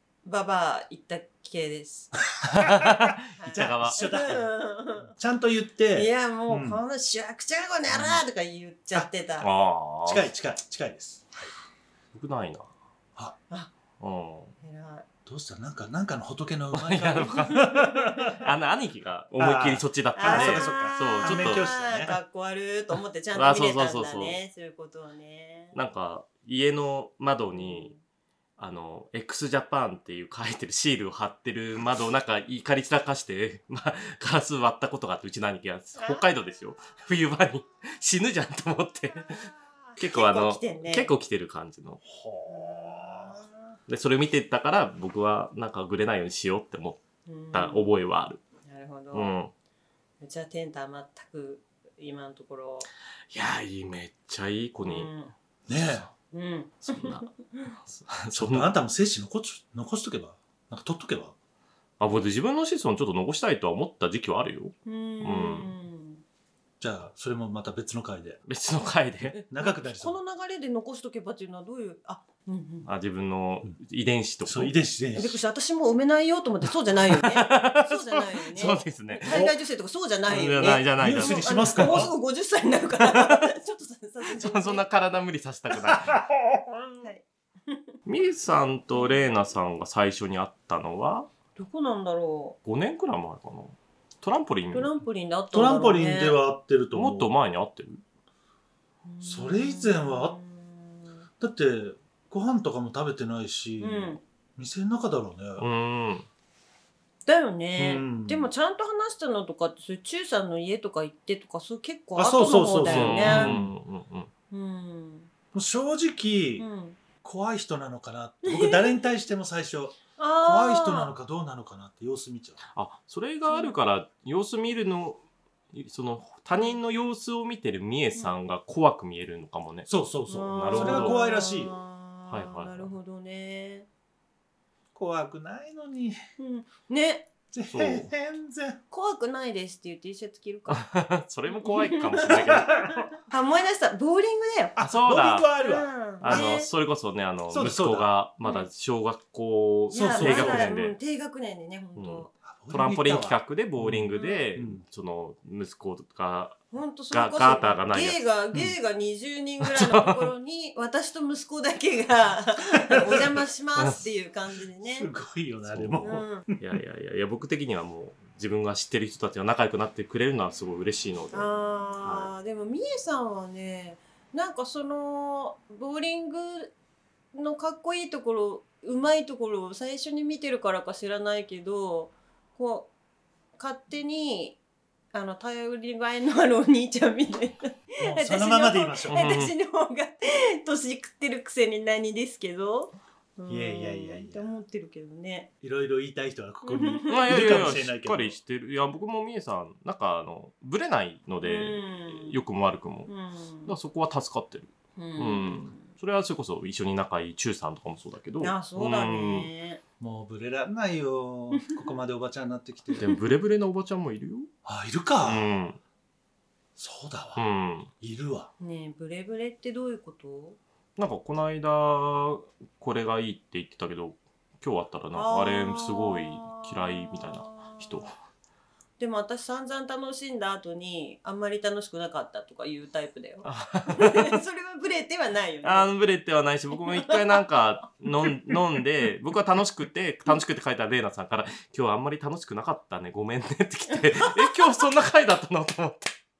ババア行った系 です、はいじゃあ側一緒だうちゃんと言っんいてやもう、うんこの主役ちゃんこならとか言っちゃってたああ。近い近い近いです僕ないな。ああうん。偉どうしたなんかなんかの仏の生ま れいや、変なんわかあの、兄貴が思いっきりそっちだっあたんーで。そうかそうかそうちょっと反面教師だねかっこ悪いと思ってちゃんあーと見れたんだねそそううそうそうそういうことをねなんか、家の窓に、あの、x ジャパンっていう書いてるシールを貼ってる窓をなんか怒り散らかして、 まあ、ガラス割ったことがあって、うちの兄貴が、北海道ですよ。冬場に。死ぬじゃんと思って。結構あの、結構来てんね結構来てる感じの。ほーで、それ見てたから、僕はなんかぐれないようにしようって思うんった覚えはある。なるほど、うんうちはテンタ全く今のところいやーいいめっちゃいい子に、ねえうん、うん、そんなそち ょそっんとあなんたも精子残し残しとけばなんか取っとけばあ僕自分の子孫ちょっと残したいとは思った時期はあるよううんじゃあそれもまた別の回で別の回 で長くなりそうこの流れで残しとけばっていうのはどういうあうんうんあ自分のうん遺伝子とか、そう遺伝子び遺っ伝くり子した私もう埋めないよと思ってそうじゃないよねそうじゃないよ ねそうですね海外女性とかそうじゃないじゃよないねじゃないニュースじゃにないしますかもうすぐ50歳になるから ちょっとささすがそにそんな 体無理させたくないはい ミリさんとレイナさんが最初に会ったのはどこなんだろ5年くらい前かなトランポリうントランポリンであったトんだラろンポうリねンでは合ってると思うもっと前に会ってるうんそれ以前はだってご飯とかも食べてないし、うん店の中だろううね、ーんだよね、うんでもちゃんと話したのとかってそういう中さんの家とか行ってとかそう結構あそう後そのうそ方うそうだうんようねんうんうんうん正直、うん怖い人なのかなって僕誰に対しても 最初あー怖い人なのかどうなのかなって様子見ちゃうあそれがあるから様子見るのその他人の様子を見てる三重さんが怖く見えるのかも ね、そうそうそうあーなるほどそれが怖いらしいよあはいーはいはいなるほどね、怖くないのにうん、ね全う然怖くないですっていう T シャツ着るかそれも怖いかもしれない けどあ思い出したボーリングだよあそうだ僕はあるわ、うんあのねそれこそねあのそうだ息子がまだ小学校いやそうそ低う学年まだうんで低学年でね本当、トランポリン企画でボーリングで、うんその息子が本当それこそガガーターがないやつ芸が芸が20人ぐらいのところに私と息子だけ がお邪魔しますっていう感じでねす。ごいよな、そうでうも。ん、いやいやいやいや、僕的にはもう、自分が知ってる人たちが仲良くなってくれるのはすごい嬉しいので。あーでもみえさんはねなんかそのボーリングのかっこいいところうまいところを最初に見てるからか知らないけどこう勝手にあの頼りがいのあるお兄ちゃんみたいな。もうそのままでいましょう。うん 私の方が年食ってるくせに何ですけど。うんいやいやいやいやって思ってるけどね。いろいろ言いたい人はここにうんまあいやいいるかやいもや、しれしないっけどか。りしてる。いや、僕もみえさん、なんかあの、ぶれないので、うん良、くも悪くも。だうかんらそこは助かってる。うそれはそれこそ一緒に仲いい中さんとかもそうだけど。あ、そうだね。もうブレらんないよ。ここまでおばちゃんになってきてうん。。でも、ブレブレのおばちゃんもいるよ。あ、いるうか。ん。そうだうわ。ん。いるわ。ねえ、ブレブレってどういうこと？なんかこの間これがいいって言ってたけど今日あったらなんかあれすごい嫌いみたいなな人。でも私散々楽しんだ後にあんまり楽しくなかったとかいうタイプだよ。 それはブレてはないよね。あのブレてはないし僕も一回なん か飲ん飲んで僕は楽しくて楽しくて書いたレイナさんから「今日あんまり楽しくなかったねごめんね」って来 て「え今日そんな回だったの?」と思って